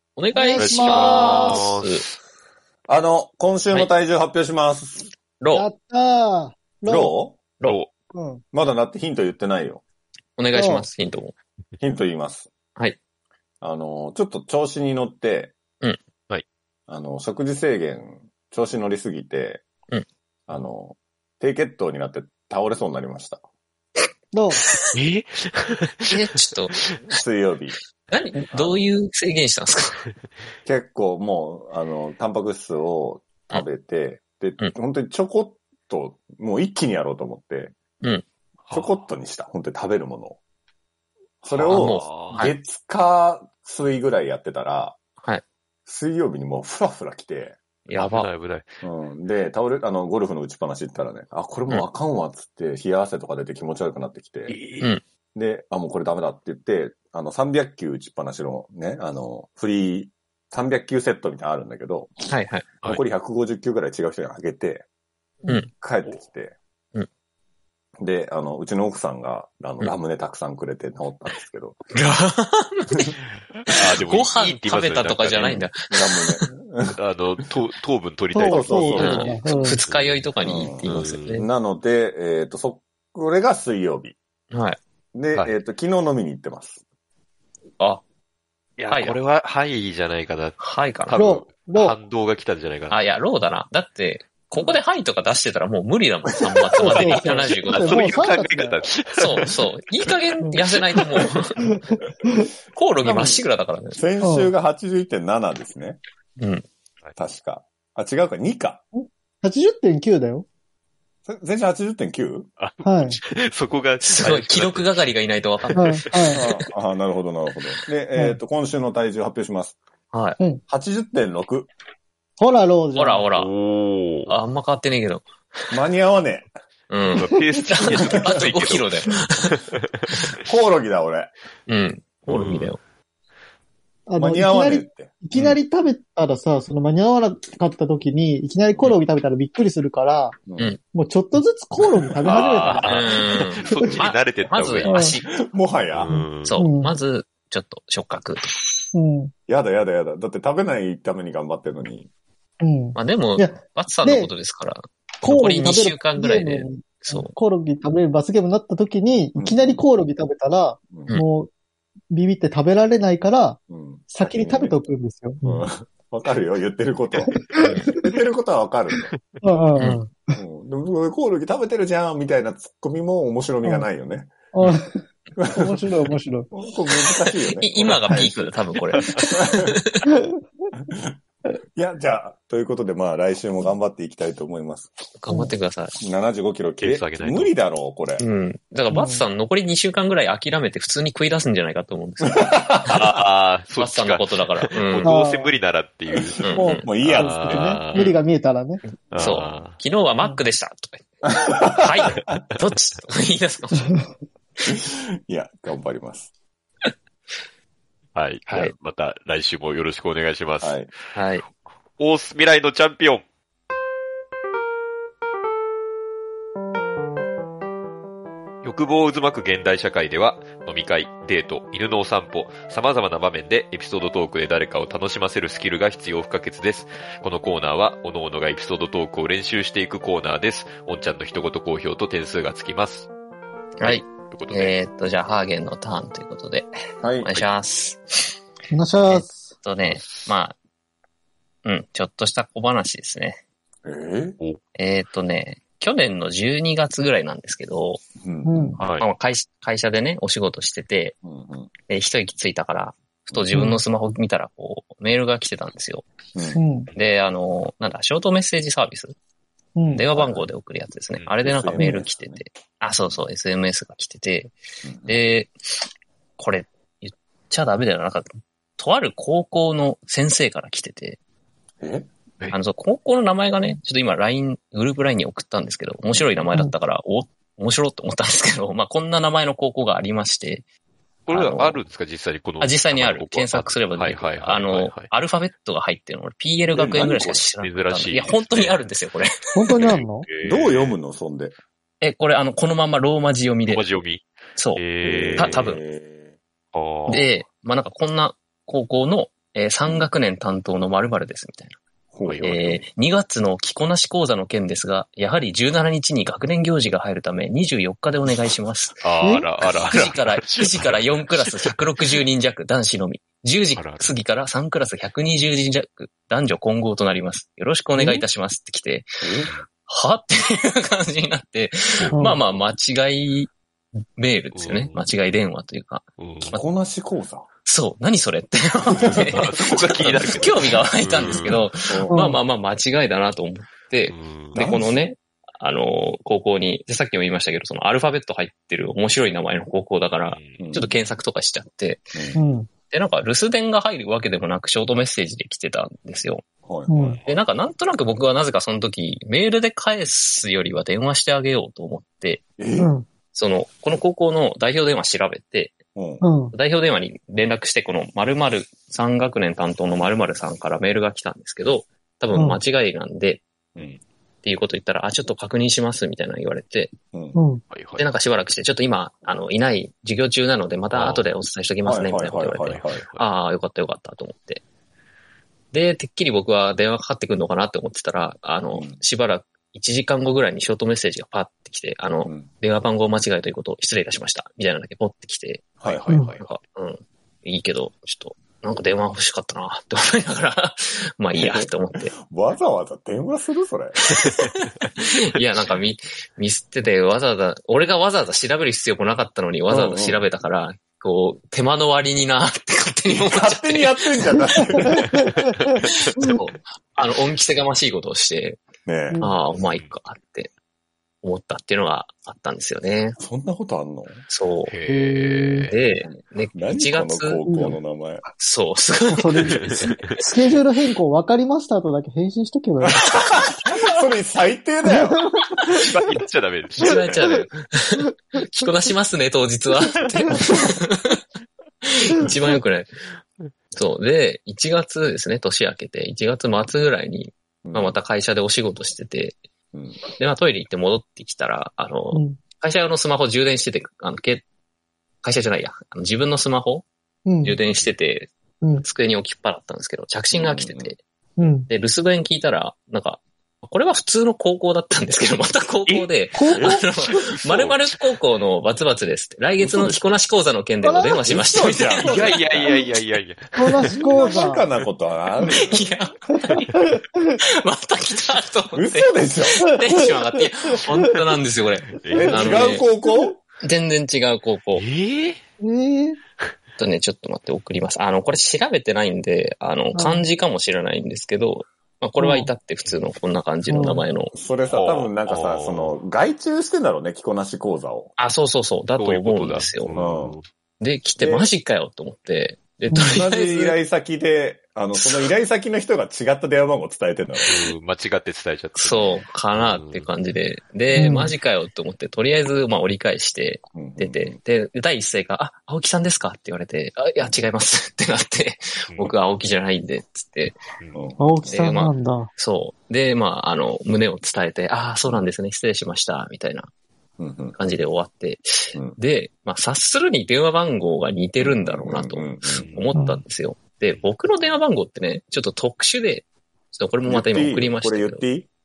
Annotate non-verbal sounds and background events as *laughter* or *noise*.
お願お願いいししま。ますあの、今週の体重発表します。やロったー。ロローロー。うん。まだなってヒント言ってないよ。ー、お願いします、ヒントも。ヒント言います。はい。あの、ちょっと調子に乗って、うん。はい。あの、食事制限、調子乗りすぎて、うん。あの、低血糖になって倒れそうになりました。ロー。ー。ええ、ちょっと、水曜日。 *laughs* 何、どういう制限したんですか結構もう、あの、タンパク質を食べて、うで、本当にちょこっと、もう一気にやろうと思って、ちょこっとにした。本当に食べるものを。それあを、もはい月火水ぐらいやってたら、はい水曜日にもうふらふら来て、や危ば。ない危ない。うん、で、倒れ、あの、ゴルフの打ちっぱなし行ったらね、あ、これもうあかんわっつって、冷や汗とか出て気持ち悪くなってきて、うんで、あ、もうこれダメだって言って、あの、300球打ちっぱなしのね、あの、フリー、300球セットみたいなのあるんだけど、はいはい。はい残り150球ぐらい違う人にあげて、うん帰ってきて、うんで、あの、うちの奥さんが、あの、ラムネたくさんくれて治ったんですけど、あーでもご飯いいって言います食べねたとかじゃないんだ。ラムネ。あの、糖糖分取りたい。そうそううそうんんねふ二日酔いとかにいいって言いますよね。なので、えっ、と、そ、これが水曜日。はい。で、はいえっ、と、昨日飲みに行ってます。あ、いやはい、これは、はい、じゃないかな。はいか多な。分ロ、ロ反動が来たんじゃないかな。あ、いや、ローだな。だって、ここではいとか出してたらもう無理だもん、3月までに75そうだそとう。そういう考えもう三方。 *laughs* そうそう。いい加減痩せないともう、コオロギまっしぐらだからね。先週が81.7ですね。うん。確か。あ、違うか、2か。 80.9だよ。せ前週 80.9? はい。そこが、すごい、記録係がいないとわかんなはい。はああ、なるほど、なるほど。で、えっ、と、今週の体重発表します。い。はい。 80.6。い。ほら、ローじゃん。ほらほら。おー。あんま変わってねえけど。間に合わね *laughs* え。うん。ペース的にはちょっあとときついけど5キロだよ。コオロギだ、俺。うん。コオロギだよ。あの、間いきに合わなねえっり、て。いきなり食べたらさ、その間に合わなかった時に、いきなりコオロギ食べたらびっくりするから、んもうちょっとずつコオロギ食べ始めたあら、うん。そっちに慣れてったま方ずがいい。足。もはや。うんそうう。んまず、ちょっと触覚。うん。やだ、やだ、やだ。だって食べないために頑張ってるのに。うん。まあでもいや、バツさんのことですから。残り2週間ぐらいで。そう。コオロギ食べる罰ゲームになった時に、いきなりコオロギ食べたら、うんんもう、ビビって食べられないから、うん。先に食べておくんですよ。うんわかるよ、言ってること。言ってることはわかる。うんうんうんうんでもコオロギ食べてるじゃんみたいなツッコミも面白みがないよね。うん面白い面白い。これ難しいよねい。今がピークだ、多分こ *laughs* れ。いや、じゃあ、ということで、まあ、来週も頑張っていきたいと思います。頑張ってくださ75キロペース上げないと無理だろう、これい。。うん。だから、バツさん残り2週間ぐらい諦めて普通に食い出すんじゃないかと思うんです *laughs* よ。ああ、そバっツさちんのかこ。とだから。 *laughs* うんもううんどうせ無理ならっていう。うんもうもういいやあーつってね。ね無理が見えたらね。そう。あ昨日はマックでした。とか言って。 *laughs* はい。どっちとか言い出すかもしれ *laughs* ない。いや、頑張ります。ーはい。はいじゃあまた来週もよろしくお願いします。はい。はい。オース未来のチャンピオン。欲望を渦巻く現代社会では、飲み会、デート、犬のお散歩、様々な場面でエピソードトークで誰かを楽しませるスキルが必要不可欠です。このコーナーは、各々がエピソードトークを練習していくコーナーです。おんちゃんの一言好評と点数がつきます。はい。ということで、えーっと、じゃあ、ハーゲンのターンということで、はいお願いします。お願いします。えっとね、まあ、うん、ちょっとした小話ですね。えーえーっとね、去年の12月ぐらいなんですけど、うんううんん。はい。まあ会社会社でね、お仕事してて、うんで一息ついたから、ふと自分のスマホ見たら、こう、メールが来てたんですよ。うん。で、あの、なんだ、ショートメッセージサービスうん。電話番号で送るやつですねう。んあれでなんかメール来て SMS て。あ、そうそう、SMS が来てて。うんで、これ、言っちゃダメだよな。なんか、とある高校の先生から来てて。えはいあの、そう、高校の名前がね、ちょっと今 LINE、グループ LINE に送ったんですけど、面白い名前だったから、お、面白いと思ったんですけど、 *laughs* まあ、こんな名前の高校がありまして、これあのはあるんですか実際にこの。あ、実際にある。ここ検索すればは出いてくはいはいる。あはいはいの、アルファベットが入ってるの、俺 PL 学園ぐらいしか知らなかったんで珍しいいや、本当にあるんですよ、これ。 *laughs* 本当にあんのえーどう読むの、そんで。え、これあの、このままローマ字読みで文。字読み。そう。えたー、多分えあー、で、まあ、なんかこんな高校の、えー3学年担当の〇〇ですみたいーな。えー2月の着こなし講座の件ですが、やはり17日に学年行事が入るため24日でお願いします。あーあら、あら、あ9時ら。から、9時から4クラス160人弱、男子のみ。10時あらあら過ぎから3クラス120人弱、男女混合となります。よろしくお願いいたしますって来て、はっていう感じになって、まあまあ間違いメールですよね。うん間違い電話というか。うん着こなし講座そう、何それって思ってまあそこが *laughs* 気になるけど。興味が湧いたんですけど、うんまあまあまあ間違いだなと思って、うんで、このね、あの、高校に、でさっきも言いましたけど、そのアルファベット入ってる面白い名前の高校だから、うちょちょっと検索とかしちゃって、うん。で、なんか留守電が入るわけでもなくショートメッセージで来てたんですよ。はいうんはいで、なんかなんとなく僕はなぜかその時、メールで返すよりは電話してあげようと思って、えうーん。その、この高校の代表電話調べて、うんうん。代表電話に連絡して、この〇〇、3学年担当の〇〇さんからメールが来たんですけど、多分間違いなんで、うんっていうこと言ったら、あ、ちょっと確認しますみたいなの言われて、うんうん。はいはいで、なんかしばらくして、ちょっと今、あの、いない、授業中なので、また後でお伝えしときますね、みはたいいなこと言わはいはれいて、はい。ああ、よかったよかったと思って。で、てっきり僕は電話かかってくるのかなって思ってたら、あのうん、しばらく、1時間後ぐらいにショートメッセージがパッて来て、あの、うん電話番号間違いということを失礼いたしました、みたいなのだけポッて来て、はいはいはなんか、うん、いいけど、ちょっと、なんか電話欲しかったなって思いながら、 *laughs* まあいいやって思って。 *laughs* い。わざわざ電話するそれ。いや、なんかミミスっててわざわざ、俺がわざわざ調べる必要もなかったのにわざわざ調べたから、こう、手間の割になって *laughs* 勝手に思っちゃっ勝手にやて、ってんじゃ *laughs* ん。だっ *laughs* てそうあの、恩着せがましいことをして、ねえうんああ、まあいいかって思ったっていうのがあったんですよね。そんなことあんのそへーう。で、ね、1何この月、高校の名前。そう、すごい。そ *laughs* れ、スケジュール変更分かりましたとだけ返信しとけばいい。それ最低だよ。言っちゃダメです。間違えち *laughs* *laughs* ゃうよ。着こなしますね、当日は。 *laughs* って一番良くない。そう。で、1月ですね、年明けて、1月末ぐらいに、まあ、また会社でお仕事してて、うんで、まあ、トイレ行って戻ってきたら、あの、うん。会社用のスマホ充電してて、あの、け会社じゃないや、あの自分のスマホうん。充電してて、うん。机に置きっぱだったんですけど、着信が来てて、うん。で、留守電聞いたら、なんか、これは普通の高校だったんですけど、また高校で、高校あの、〇〇高校のバツバツですって。来月の着こなし講座の件でお電話しました。みたいな。いやいやいやいやいやいや。こなしこ講んなバ座。カなことあいるや、また来たと思っ嘘て。でしょ *laughs* テンション上がって。いや本当なんですよ、これ。ええなるほど違う高校全然違う高校。えええとね、ちょっと待って、送ります。あの、これ調べてないんで、あの、漢字かもしれないんですけど、まあ、これはいたって普通のこんな感じの名前の。それさ、ほう多分なんかさほ、うその、外注してんだろうね、着こなし講 *laughs* 座を。あ、そうそうそう、だとそういうこ思うとんだ。ですよ。よで、来て、でマジかよと思って。で、とりあ同えじ依ず、頼先で、あの、その依頼先の人が違った電話番号伝えてんだろうん間違って伝えちゃった。そう、かなって感じで。で、うんマジかよって思って、とりあえず、まあ、折り返して、う。うん出。て、で、第一声が、あ、青木さんですかって言われて、あ、いや、違いますってなって、うん僕は青木じゃないんで、つって、うんうん青木さんなんだ。そう。で、まあ、あの、胸を伝えて、ああ、そうなんですね、失礼しました、みたいなうんうん感じで終わってうん、で、まあ、察するに電話番号が似てるんだろうなとうんうん思ったんですよ。で、僕の電話番号ってね、ちょっと特殊で、ちょっとこれもまた今送りましたけこれど言っ、ていい